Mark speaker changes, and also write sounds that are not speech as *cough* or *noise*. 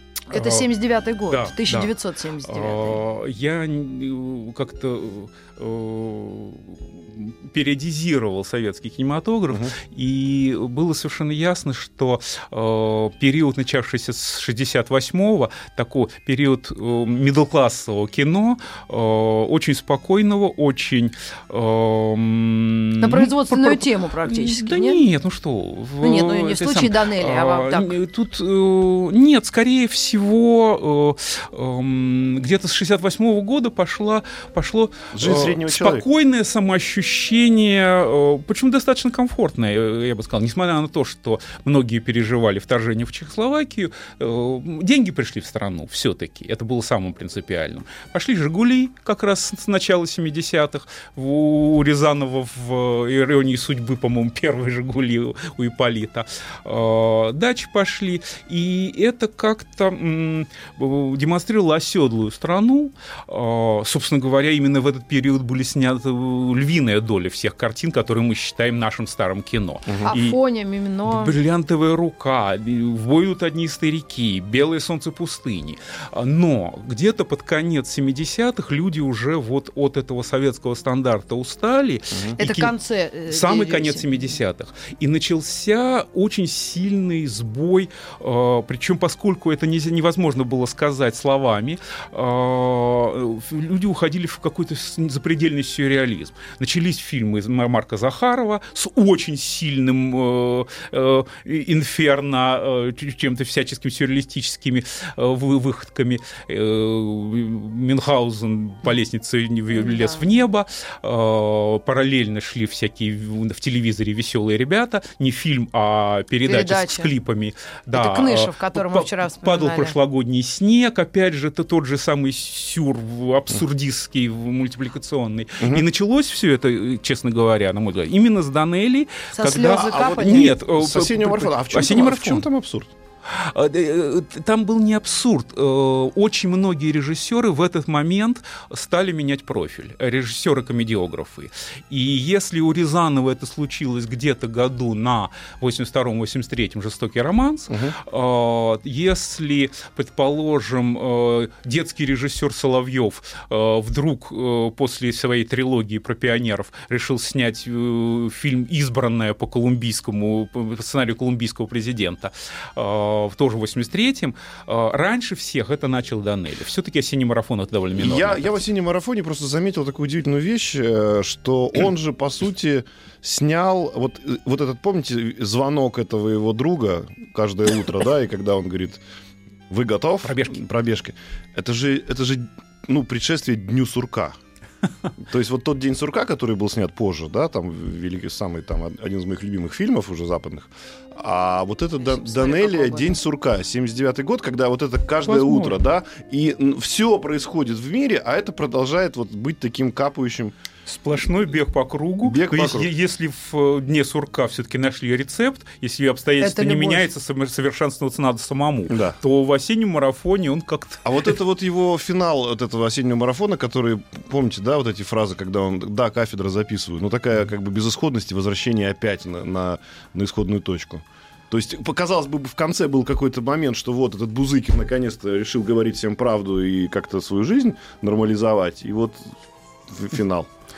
Speaker 1: Это
Speaker 2: э,
Speaker 1: 79-й год,
Speaker 2: да, да.
Speaker 1: 1979.
Speaker 2: э, я как-то э, периодизировал советский кинематограф,
Speaker 3: Мгм.
Speaker 2: и было совершенно ясно, что э, период, начавшийся с 68-го, такой период э, мидл-классового кино, э, очень спокойного, очень... э,
Speaker 1: На
Speaker 2: ну,
Speaker 1: производственную
Speaker 2: про-
Speaker 1: тему практически,
Speaker 2: Да
Speaker 1: нет?
Speaker 2: нет, ну что... в-
Speaker 1: Ну нет, ну не в случае
Speaker 2: сам-
Speaker 1: Данелли, а вам
Speaker 2: а,
Speaker 1: так.
Speaker 2: Тут э, нет, скорее всего, э, эм, где-то с 68 года пошла, пошло
Speaker 3: Жизнь
Speaker 2: э,
Speaker 3: среднего человека.
Speaker 2: спокойное самоощущение, э, почему достаточно комфортное, э, я бы сказал, несмотря на то, что многие переживали вторжение в Чехословакию, э, деньги пришли в страну все-таки, это было самым принципиальным. Пошли «Жигули» как раз с начала 70-х, у Рязанова в «Иронии судьбы», по-моему, первые «Жигули» у Ипполита. Э, Дачи пошли, и это как-то демонстрировало оседлую страну. Собственно говоря, именно в этот период были сняты э, львиная доля всех картин, которые мы считаем нашим старым кино. И-
Speaker 1: Афоня, Мимино.
Speaker 2: Бриллиантовая рука, в бой идут одни старики, белое солнце пустыни. Но где-то под конец 70-х люди уже вот от этого советского стандарта устали. и
Speaker 1: Это
Speaker 2: ки-
Speaker 1: конце. э,
Speaker 2: Самый
Speaker 1: девяти-
Speaker 2: конец 70-х. И начался очень сильный сбой, э, причем поскольку это нельзя- невозможно было сказать словами, э, люди уходили в какой-то с- запредельный сюрреализм. Начались фильмы Марка Захарова с очень сильным э, э, инферно, э, чем-то всяческими сюрреалистическими э, вы- выходками. Э, Мюнхгаузен по лестнице лез
Speaker 1: Да.
Speaker 2: в небо. Э, Параллельно шли всякие в телевизоре веселые ребята. Не фильм, а передача с- с
Speaker 1: Передача.
Speaker 2: клипами. Да,
Speaker 1: Кнышев,
Speaker 2: э,
Speaker 1: который мы вчера
Speaker 2: Падал
Speaker 1: вспоминали.
Speaker 2: прошлогодний снег, опять же, это тот же самый сюр абсурдистский, в- мультипликационный. И началось все это, э, честно говоря, на мой взгляд, именно с Данелли.
Speaker 1: Со
Speaker 2: когда...
Speaker 1: слезы
Speaker 2: А вот
Speaker 1: капали?
Speaker 2: Нет, э,
Speaker 3: С осеннего марафона. А в чем,
Speaker 2: марафон.
Speaker 3: в чем там абсурд?
Speaker 2: А, э, э, Там был не абсурд. Э, Очень многие режиссеры в этот момент стали менять профиль. Режиссеры-комедиографы. И если у Рязанова это случилось где-то году на 82-83 «Жестокий романс», э, если, предположим, детский режиссер Соловьев вдруг после своей трилогии про пионеров решил снять фильм «Избранная» по колумбийскому, по сценарию колумбийского президента, э, в тоже в 83-м, э, раньше всех это начал Данелли. Все-таки «Осенний марафон» — это довольно минорно.
Speaker 3: Я, я в осеннем марафоне просто заметил такую удивительную вещь, э, что он же, по сути, снял вот, э, вот этот, помните, звонок этого его друга каждое утро, да, и когда он говорит, вы готов?
Speaker 2: Пробежки.
Speaker 3: Пробежки. Это же, это же ну, предшествие Дню сурка. *laughs* То есть вот тот день сурка, который был снят позже, да, там великий самый там од- один из моих любимых фильмов уже западных. А вот это Да-
Speaker 1: Смотри,
Speaker 3: Данелия День сурка, 79 год, когда вот это каждое
Speaker 2: Возможно.
Speaker 3: утро, да, и все происходит в мире, а это продолжает вот быть таким капающим.
Speaker 2: Сплошной бег по кругу.
Speaker 3: Бег по
Speaker 2: Если-
Speaker 3: кругу.
Speaker 2: Если в э, дне сурка все-таки нашли рецепт, если обстоятельства не меняются, совершенствоваться надо самому,
Speaker 3: Да.
Speaker 2: то в осеннем марафоне он как-то...
Speaker 3: А вот это вот его финал вот этого осеннего марафона, который, помните, да, вот эти фразы, когда он, да, кафедра записываю, ну такая как бы безысходность и возвращение опять на, на, на исходную точку. То есть, показалось бы, в конце был какой-то момент, что вот этот Бузыкин наконец-то решил говорить всем правду и как-то свою жизнь нормализовать, и вот финал.